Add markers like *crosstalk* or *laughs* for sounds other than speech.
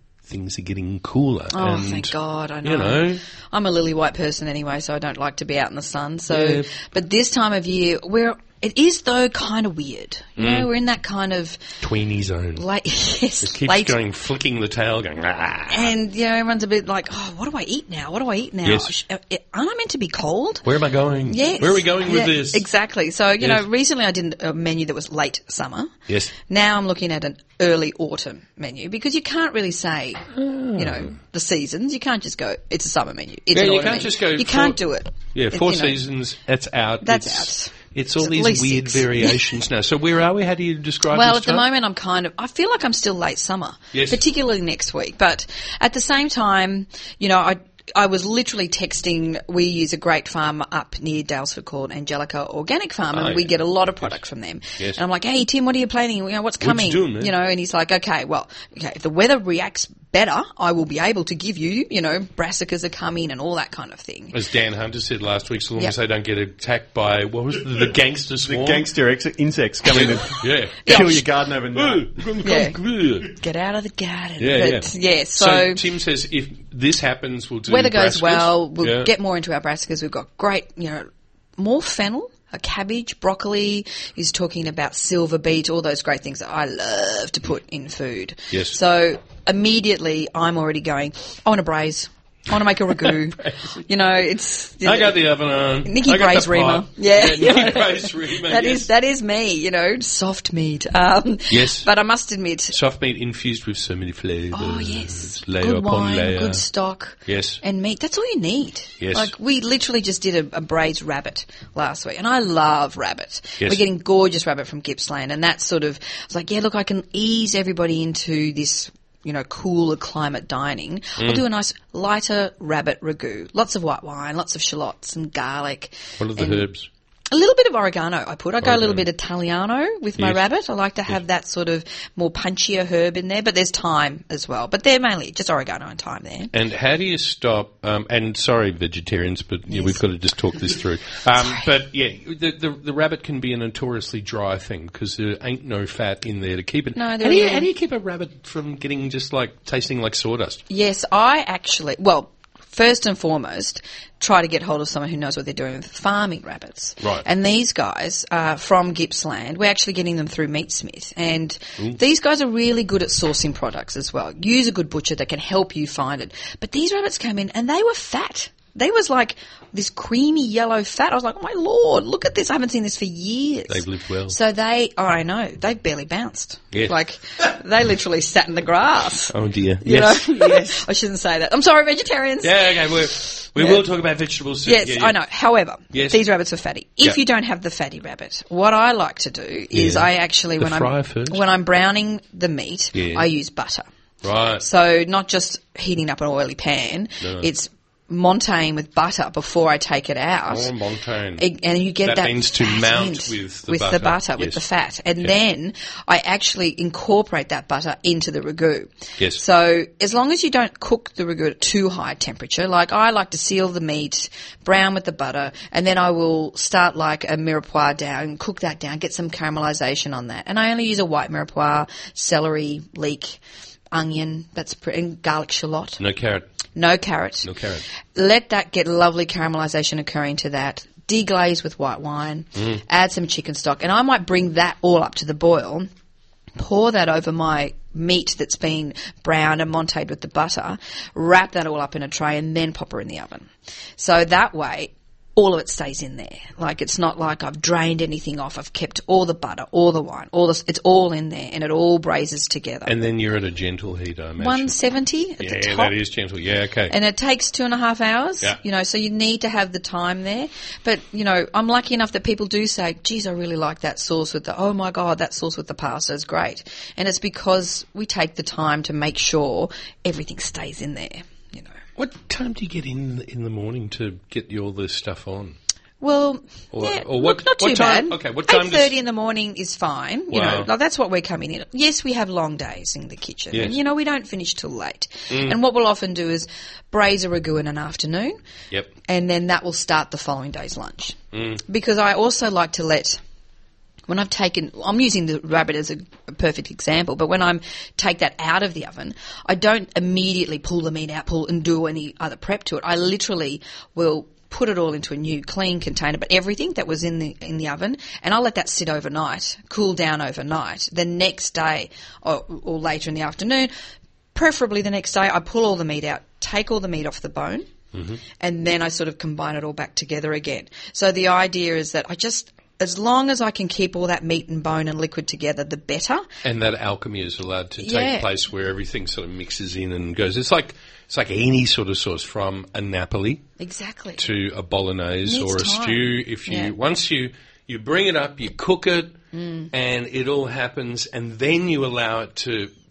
things are getting cooler. Oh, and, thank God. I know. You know, I'm a lily white person anyway, so I don't like to be out in the sun. So, Yeah. but this time of year, we're it is though kind of weird. You Mm. know, we're in that kind of tweeny zone. late, *laughs* yes, Keeps late Eh. going, flicking the tail, going, ah. and you know everyone's a bit like, oh, what do I eat now? What do I eat now? Yes. Sh- uh, uh, Aren't I meant to be cold? Where am I going? Yes. Where are we going with Yeah, this? Exactly. So, you Yes. know, recently I did a menu that was late summer. Yes. Now I'm looking at an early autumn menu because you can't really say, you know, the seasons. You can't just go, it's a summer menu. It's Ah. Yeah, an you autumn can't menu. just go You for- can't do it. Yeah, It- four you know, seasons. That's out. That's it's, out. It's It's all at these least weird six. *laughs* variations now. So where are we? How do you describe? Well, this at the time? moment, I'm kind of. I feel like I'm still late summer, Yes. particularly next week. But at the same time, you know, I I was literally texting. We use a great farm up near Dalesford called Angelica Organic Farm, and Oh, we yeah. get a lot of product from them. Yes. And I'm like, "Hey Tim, what are you planning? You know, what's you coming? doing, man? you know?" And he's like, "Okay, well, okay, if the weather reacts better, I will be able to give you, you know, brassicas are coming and all that kind of thing." As Dan Hunter said last week, so long Yep. as they don't get attacked by what was it, *laughs* the gangster swarm. Gangster ex- insects come in and *laughs* yeah. kill your garden overnight. yeah. Get out of the garden. Yeah, but, yeah. yeah. So, so Tim says if this happens, we'll do weather goes brassicas. well. We'll Yeah. get more into our brassicas. We've got great, you know, more fennel, a cabbage, broccoli. He's talking about silver beet, all those great things that I love to put in food. Yes. So immediately, I'm already going. I want to braise. I want to make *laughs* a ragu. you know, it's. I got the oven on. Nikki I got Gray's the pot. Reema. Yeah. yeah *laughs* Nikki Gray's Reema. That is yes. that is me, you know, soft meat. Um, Yes. but I must admit, soft meat infused with so many flavors. Oh yes, layer good upon wine, layer. good stock. Yes. and meat. That's all you need. Yes. like we literally just did a, a braised rabbit last week, and I love rabbit. Yes. We're getting gorgeous rabbit from Gippsland, and that's sort of I was like, yeah, look, I can ease everybody into this. You know, cooler climate dining. Mm. I'll do a nice lighter rabbit ragu. Lots of white wine, lots of shallots and garlic. What are the and- herbs? a little bit of oregano I put. I go a little bit Italiano with my Yes. rabbit. I like to have that sort of more punchier herb in there, but there's thyme as well. But they're mainly just oregano and thyme there. And how do you stop? Um, and sorry, vegetarians, but yeah, we've got to just talk this *laughs* through. Um, but yeah, the, the the rabbit can be a notoriously dry thing because there ain't no fat in there to keep it. No, how there do you, isn't. how do you keep a rabbit from getting just like tasting like sawdust? Yes, I actually, well, first and foremost, try to get hold of someone who knows what they're doing with farming rabbits. Right. And these guys are from Gippsland. We're actually getting them through Meatsmith. And these guys are really good at sourcing products as well. Use a good butcher that can help you find it. But these rabbits came in and they were fat. They was like this creamy yellow fat. I was like, oh my lord, look at this. I haven't seen this for years. They've lived well. So they, oh, I know, they barely bounced. Yeah. Like, they literally sat in the grass. Oh dear. You know? *laughs* I shouldn't say that. I'm sorry, vegetarians. Yeah. Okay. We're, we will talk about vegetables. Soon. Yes, Yeah, yeah. I know. However, Yes. these rabbits are fatty. If Yeah. you don't have the fatty rabbit, what I like to do is Yeah. I actually The when fryer I'm first. when I'm browning the meat, Yeah. I use butter. Right. So not just heating up an oily pan, No. it's montaine with butter before I take it out. Or montane. Eg- and you get That that, means to fat mount end with the the butter. butter, Yes. with the fat, and then I actually incorporate that butter into the ragu. Yes. So as long as you don't cook the ragu at too high temperature, like I like to seal the meat, brown with the butter, and then I will start like a mirepoix down, cook that down, get some caramelization on that, and I only use a white mirepoix, celery, leek. Onion, that's pre- and garlic shallot. no carrot. No carrot. No carrot. Let that get lovely caramelization occurring to that. Deglaze with white wine. Mm. Add some chicken stock, and I might bring that all up to the boil. Pour that over my meat that's been browned and monteed with the butter. Wrap that all up in a tray and then pop her in the oven. So that way, all of it stays in there. Like it's not like I've drained anything off. I've kept all the butter, all the wine, all this. It's all in there, and it all braises together. And then you're at a gentle heat, I imagine. 170 at yeah, the top that is gentle. Yeah. Okay. and it takes two and a half hours. Yeah. You know, so you need to have the time there. But you know, I'm lucky enough that people do say, "Geez, I really like that sauce with the oh my god, that sauce with the pasta is great," and it's because we take the time to make sure everything stays in there. You know, what time do you get in in the morning to get your all this stuff on? well, Or- yeah, or what- look, not what too time- bad. okay, what time Eight does- thirty in the morning is fine. You Wow. know, like, that's what we're coming in. at. Yes, we have long days in the kitchen. Yes. Mm. And, you know, we don't finish till late. And what we'll often do is braise a ragu in an afternoon. Yep. and then that will start the following day's lunch. Because I also like to let when I've taken I'm using the rabbit as a, a perfect example, but when I'm take that out of the oven, I don't immediately pull the meat out, pull and do any other prep to it. I literally will put it all into a new clean container, but everything that was in the in the oven, and I'll let that sit overnight, cool down overnight. The next day or, or later in the afternoon, preferably the next day, I pull all the meat out, take all the meat off the bone, Mm-hmm. and then I sort of combine it all back together again. So the idea is that I just, as long as I can keep all that meat and bone and liquid together, the better. And that alchemy is allowed to take Yeah. place where everything sort of mixes in and goes. It's like it's like any sort of sauce from a Napoli Exactly. to a bolognese Needs or a time. stew. If you Yeah. Mm. once you you bring it up, you cook it, and it all happens, and then you allow it to